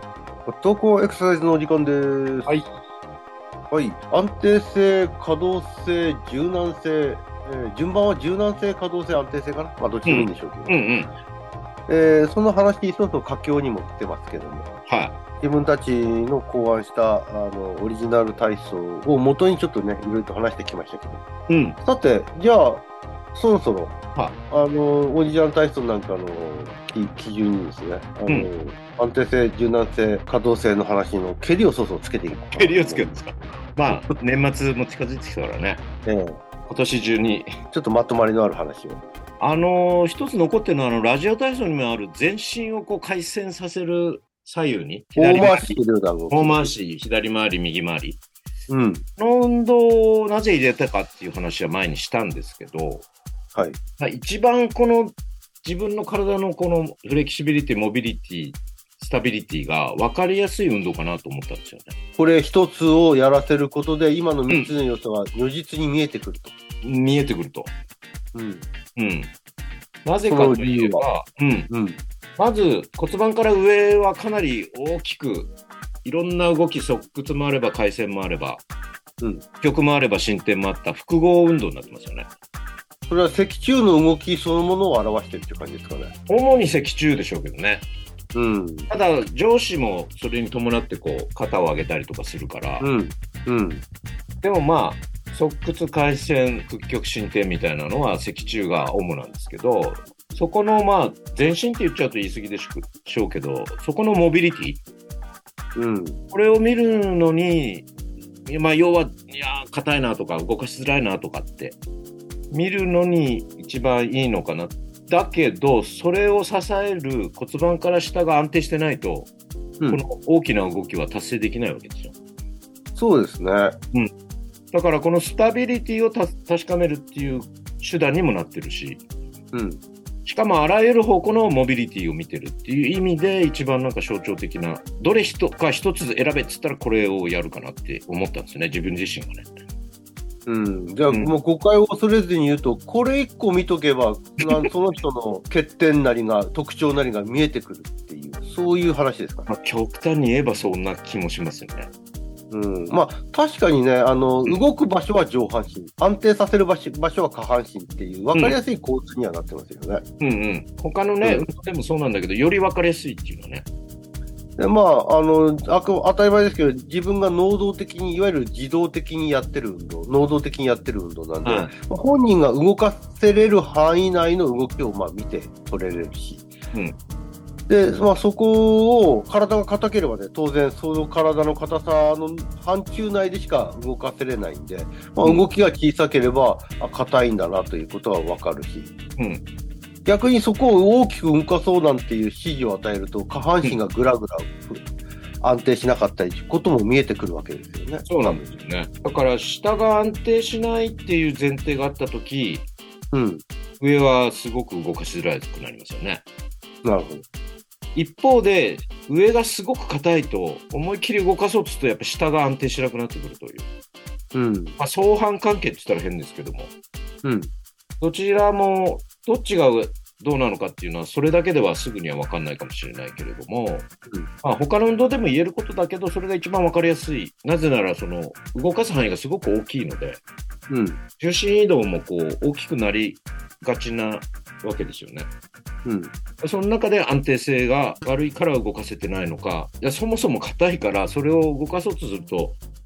男エクササイズのお時間です。はい。はい。安定性、可動性、柔軟性、えー順番は柔軟性、可動性、安定性かな。まあ、どっちでもいいんでしょうけど。うんうん。えーその話に一つの佳境にも来てますけども、は自分たちの考案したあのオリジナル体操を元にちょっとね、いろいろと話してきましたけど。い。うん。さて、じゃあ、そろそろ、はあの、オリジナル体操なんかのき基準にですね、あの、う安定性、柔軟性、可動性の話の蹴りをそろそろつけていく。蹴りをつけるんですか。まあ、年末も近づいてきたからね。ええ今年中に。ちょっとまとまりのある話を。あのー一つ残ってるのは、あの、ラジオ体操にもある全身をこう回旋させる左右に。大回しりしてるような動き。大回し、左回り、右回り。うん。の運動をなぜ入れたかっていう話は前にしたんですけど、はい。まあ一番この自分の体のこのフレキシビリティ、モビリティ、スタビリティが分かりやすい運動かなと思ったんですよね。これ一つをやらせることで、今の三つの要素が如実に見えてくると。見えてくると。うん。うん。なぜかといえば、うん、うん。まず骨盤から上はかなり大きく、いろんな動き、側屈もあれば、回旋もあれば、うん曲もあれば、進展もあった複合運動になってますよね。それは脊柱の動きそのものを表してるっていう感じですかね。主に脊柱でしょうけどね。うん。ただ、上肢もそれに伴ってこう肩を上げたりとかするから、うん。うん。でもまあ、側屈、回旋、屈曲、進展みたいなのは脊柱が主なんですけど、そこのまあ、全身って言っちゃうと言い過ぎでしょうけど、そこのモビリティ、うん。これを見るのに、まあ、要は、いやー、硬いなとか、動かしづらいなとかって、見るのに一番いいのかな。だけど、それを支える骨盤から下が安定してないと、うんこの大きな動きは達成できないわけですよ。そうですね。だから、このスタビリティをた確かめるっていう手段にもなってるし、うん。しかもあらゆる方向のモビリティを見てるっていう意味で、一番なんか象徴的な、どれ一か一つ選べっつったらこれをやるかなって思ったんですね、自分自身がね。うん、じゃあ、うんもう誤解を恐れずに言うと、これ一個見とけ ば、なんその人の欠点なりが、特徴なりが見えてくるっていう、そういう話ですか、ねまあ、極端に言えばそんな気もしますよね。うん。まあ、確かにね、あの、ん動く場所は上半身、安定させる場所場所は下半身っていう、分かりやすい構図にはなってますよね。うんうん。他のね、う運動でもそうなんだけど、より分かりやすいっていうのはね。で、まあ、あの、あく当たり前ですけど、自分が能動的に、いわゆる自動的にやってる運動、能動的にやってる運動なんで、うん本人が動かせれる範囲内の動きをまあ見て取れるし、うんで、まあ、そこを体が硬ければね、当然その体の硬さの範疇内でしか動かせれないんで、まあ、うん動きが小さければあ硬いんだなということはわかるし、うん逆にそこを大きく動かそうなんていう指示を与えると下半身がぐらぐら安定しなかったりということも見えてくるわけですよね。そうなんですよね。だから、下が安定しないっていう前提があったとき、うん。上はすごく動かしづらくなりますよね。なるほど。一方で、上がすごく硬いと、思いっきり動かそうとすると、やっぱ下が安定しなくなってくるという。うん。まあ、相反関係って言ったら変ですけども。うん。どちらも、どっちがどうなのかっていうのは、それだけではすぐには分かんないかもしれないけれども、まあ、他の運動でも言えることだけど、それが一番分かりやすい。なぜなら、その、動かす範囲がすごく大きいので、うん。重心移動もこう、大きくなりがちなわけですよね。うん。その中で安定性が悪いから動かせてないのか、いやそもそも硬いから、それを動かそうとすると、